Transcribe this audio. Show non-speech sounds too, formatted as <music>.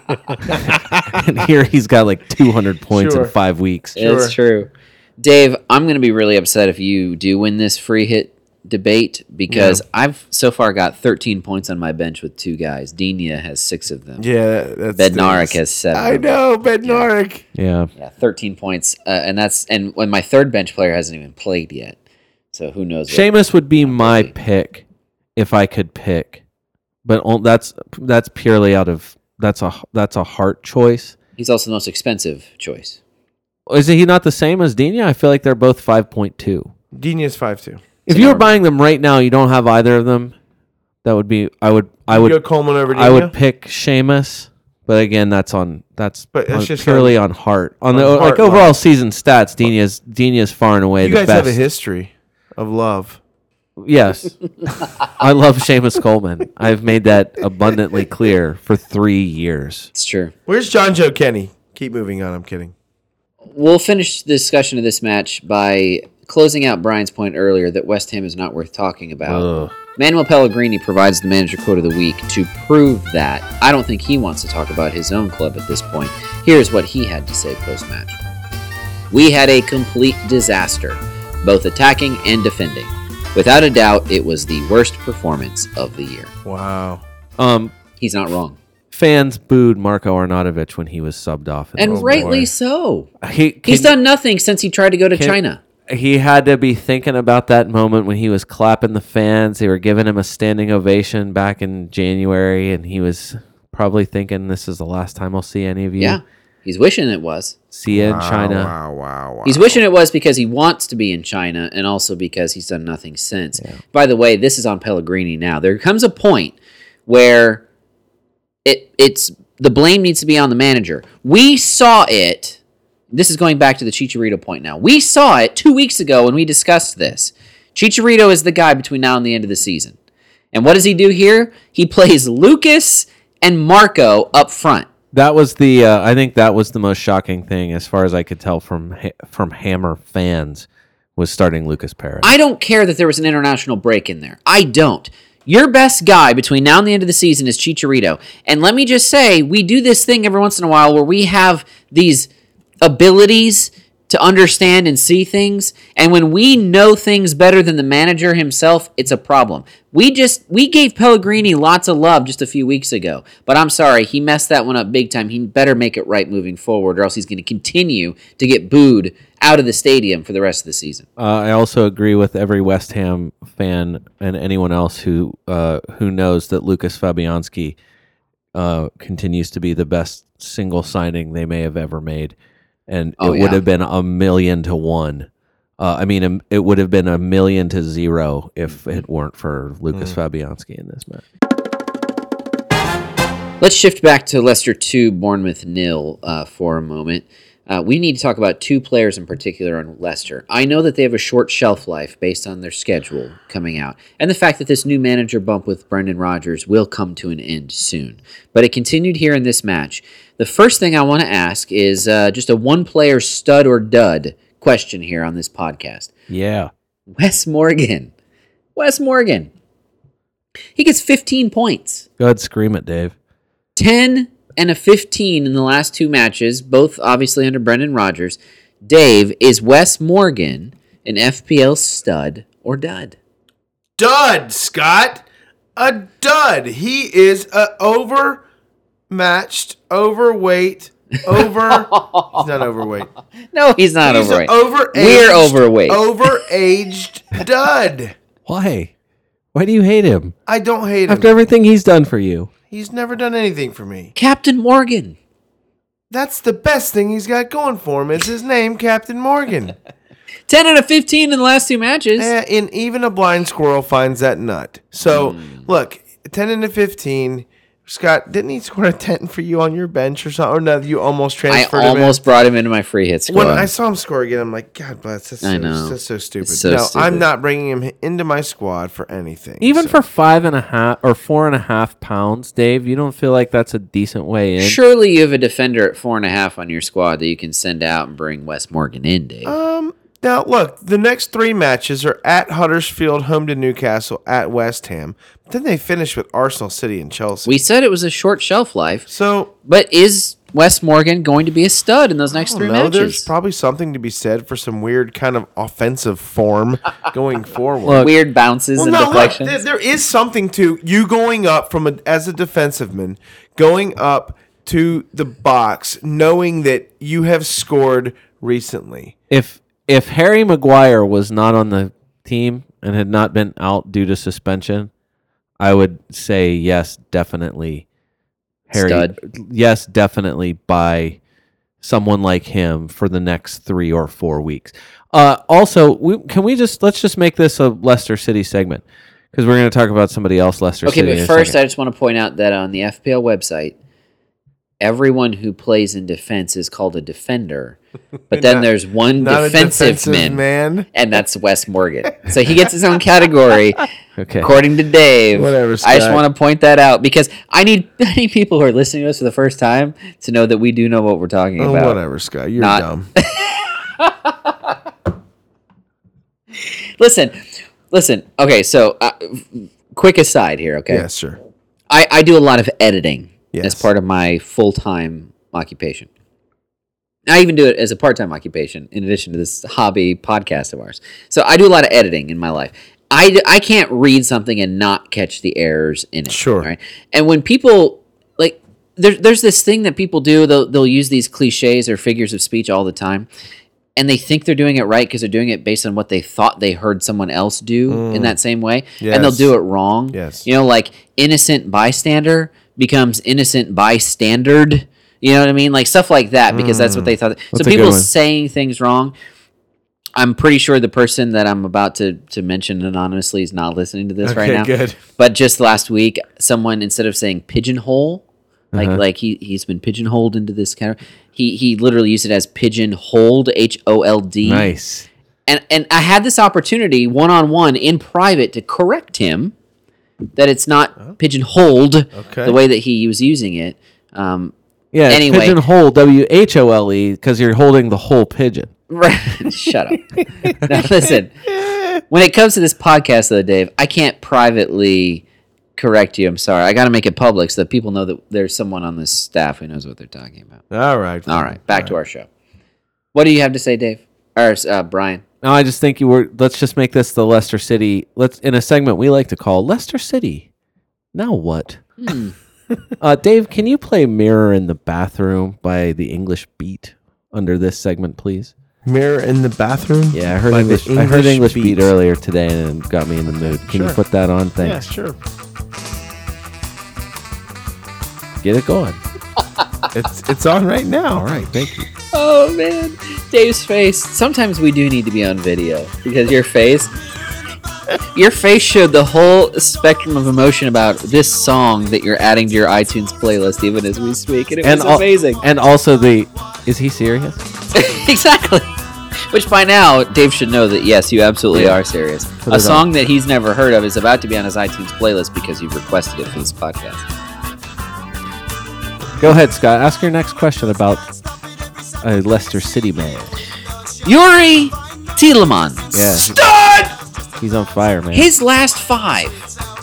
<laughs> and here he's got like 200 points Sure. in five weeks. It's true. Dave, I'm going to be really upset if you do win this free hit debate because I've so far got 13 points on my bench with two guys. Dina has six of them. Yeah, that's Bednarik the- has seven. I know Bednarik. Yeah. Yeah, 13 points. Uh, and that's and when my third bench player hasn't even played yet. So who knows? what- Seamus would be my pick if I could pick, but on, that's that's purely out of that's a that's a heart choice. He's also the most expensive choice. Is he not the same as Dina? I feel like they're both five point two. Dina's five two. If you were buying them right now, you don't have either of them. That would be I would I Go would Coleman over Dina. I would pick Seamus, but again, that's on that's But that's on- just purely on heart on on, the o- heart like overall line. season stats. Dina's Dina's far and away you the guys best. have a history of love. Yes. I love Seamus Coleman. I've made that abundantly clear for three years. It's true. Where's John Joe Kenny? Keep moving on. I'm kidding. We'll finish the discussion of this match by closing out Brian's point earlier that West Ham is not worth talking about. Manuel Pellegrini provides the manager quote of the week to prove that. I don't think he wants to talk about his own club at this point. Here's what he had to say post match We had a complete disaster, both attacking and defending. Without a doubt, it was the worst performance of the year. Wow. Um, He's not wrong. fans booed Marco Arnautovic when he was subbed off. in And the- rightly so. he, can- He's done nothing since he tried to go to can- China. He had to be thinking about that moment when he was clapping the fans. They were giving him a standing ovation back in January, and he was probably thinking, "This is the last time I'll see any of you. Yeah. He's wishing it was. See you in China." Wow, wow, wow. He's wishing it was because he wants to be in China and also because he's done nothing since. By the way, this is on Pellegrini now. There comes a point where it it's the blame needs to be on the manager. We saw it. This is going back to the Chicharito point now. We saw it two weeks ago when we discussed this. Chicharito is the guy between now and the end of the season. And what does he do here? He plays Lucas and Marco up front. That was the. Uh, I think that was the most shocking thing, as far as I could tell from ha- from Hammer fans, was starting Lucas Perez. I don't care that there was an international break in there. I don't. Your best guy between now and the end of the season is Chicharito. And let me just say, we do this thing every once in a while where we have these abilities to understand and see things. And when we know things better than the manager himself, it's a problem. We just we gave Pellegrini lots of love just a few weeks ago. But I'm sorry, he messed that one up big time. He better make it right moving forward, or else he's going to continue to get booed out of the stadium for the rest of the season. Uh, I also agree with every West Ham fan and anyone else who uh, who knows that Lucas Fabianski uh, continues to be the best single signing they may have ever made, and Oh, it yeah. would have been a million to one. Uh, I mean, um, it would have been a million to zero if it weren't for Lucas Mm. Fabianski in this match. Let's shift back to Leicester 2, Bournemouth nil uh, for a moment. Uh, we need to talk about two players in particular on Leicester. I know that they have a short shelf life based on their schedule coming out, and the fact that this new manager bump with Brendan Rodgers will come to an end soon. But it continued here in this match. The first thing I want to ask is uh, just a one player stud or dud question here on this podcast. Yeah, Wes Morgan. Wes Morgan. He gets 15 points. go ahead, scream it, Dave. 10 and a 15 in the last two matches, both obviously under Brendan Rodgers. Dave, is Wes Morgan an FPL stud or dud? dud, Scott. A dud. He is a overmatched, <laughs> overweight, over. he's not overweight. No, he's not He's overweight. a overaged, We're overweight. Overaged dud. Why? Why do you hate him I don't hate him. after everything he's done for you? he's never done anything for me. Captain Morgan. That's the best thing he's got going for him is his name, Captain Morgan. 10 and a 15 in the last two matches. Eh, and Hmm. even a blind squirrel finds that nut. So look, ten and a fifteen. Scott, didn't he score a 10 for you on your bench or something? Or no, you almost I transferred him in? almost brought him into my free hit squad. When I saw him score again, I'm like, God bless. That's so, I know. That's so stupid. It's so no, stupid. I'm not bringing him into my squad for anything. Even for five and a half or four and a half pounds, Dave, you don't feel like that's a decent way in. Surely you have a defender at four and a half on your squad that you can send out and bring Wes Morgan in, Dave. Um. Now look, the next three matches are at Huddersfield, home to Newcastle, at West Ham. Then they finish with Arsenal, City, and Chelsea. we said it was a short shelf life, so but is Wes Morgan going to be a stud in those next I three don't know, Oh, there's matches? probably something to be said for some weird kind of offensive <laughs> form going forward. Weird bounces and look, deflections. there- there is something to you going up from a, as a defenseman, going up to the box, knowing that you have scored recently. If if Harry Maguire was not on the team and had not been out due to suspension, I would say yes, definitely. Harry, Stud. yes, definitely by someone like him for the next three or four weeks. Uh, also, we, can we just let's just make this a Leicester City segment because we're going to talk about somebody else. Leicester Okay, City. in but a first second. I just want to point out that on the FPL website, everyone who plays in defense is called <laughs> a defender. But then Not- there's one Not a defensive, defensive man, man. and that's <laughs> Wes Morgan. So he gets his own category, okay. according to Dave. Whatever, I just Scott. want to point that out because I need <laughs> I need people who are listening to us for the first time to know that we do know what we're talking Oh, about. whatever, Scott. You're Not- <laughs> dumb. Listen, listen. Okay, so uh, quick aside here. Okay. yes, sir. I, I do a lot of editing as Yes. part of my full time occupation. I even do it as a part time occupation in addition to this hobby podcast of ours. So I do a lot of editing in my life. I, d- I can't read something and not catch the errors in it. Sure. Right? And when people, like, there, there's this thing that people do, they'll, they'll use these cliches or figures of speech all the time. And they think they're doing it right because they're doing it based on what they thought they heard someone else do in that same way. And they'll Mm. Yes. do it wrong. Yes. You know, like innocent bystander becomes innocent bystandard. You know what I mean? Like stuff like that because that's what they thought. so Hmm. a good people one. saying things wrong. I'm pretty sure the person that I'm about to, to mention anonymously is not listening to this right Okay, now. good. But just last week, someone instead of saying pigeonhole, like Uh-huh. like he he's been pigeonholed into this kind of he he literally used it as pigeonholed H O L D nice. and and I had this opportunity one on one in private to correct him that it's not pigeonholed Okay. the way that he was using it. Um, <laughs> Yeah, it's Anyway. pigeonhole W H O L E because you're holding the whole pigeon. right, shut up. <laughs> now listen, when it comes to this podcast, though, Dave, I can't privately correct you. I'm sorry. I got to make it public so that people know that there's someone on this staff who knows what they're talking about. All right. All right, back to our show. What do you have to say, Dave or uh, Brian? No, I just think you were. Let's just make this the Leicester City. Let's in a segment we like to call Leicester City. Now what? <laughs> uh, Dave, can you play "Mirror in the Bathroom" by the English Beat under this segment, please? Mirror in the bathroom. Yeah, I heard By the English. I heard English English beat. Beat. earlier today, and it got me in the mood. Can you Sure. put that on? Yeah, Thanks. sure. Get it going. It's it's on right now. All right, thank you. Oh man, Dave's face. Sometimes we do need to be on video because your face, your face showed the whole spectrum of emotion about this song that you're adding to your iTunes playlist even as we speak, and it was al- amazing. <laughs> And also the. Is he serious? exactly. Which by now Dave should know that yes, you absolutely are serious. it A on. song that he's never heard of is about to be on his iTunes playlist because you've requested it for this podcast. Go ahead, Scott. Ask your next question about a Leicester City man. Yuri Tielemans. Yeah. He's on fire, man. His last five,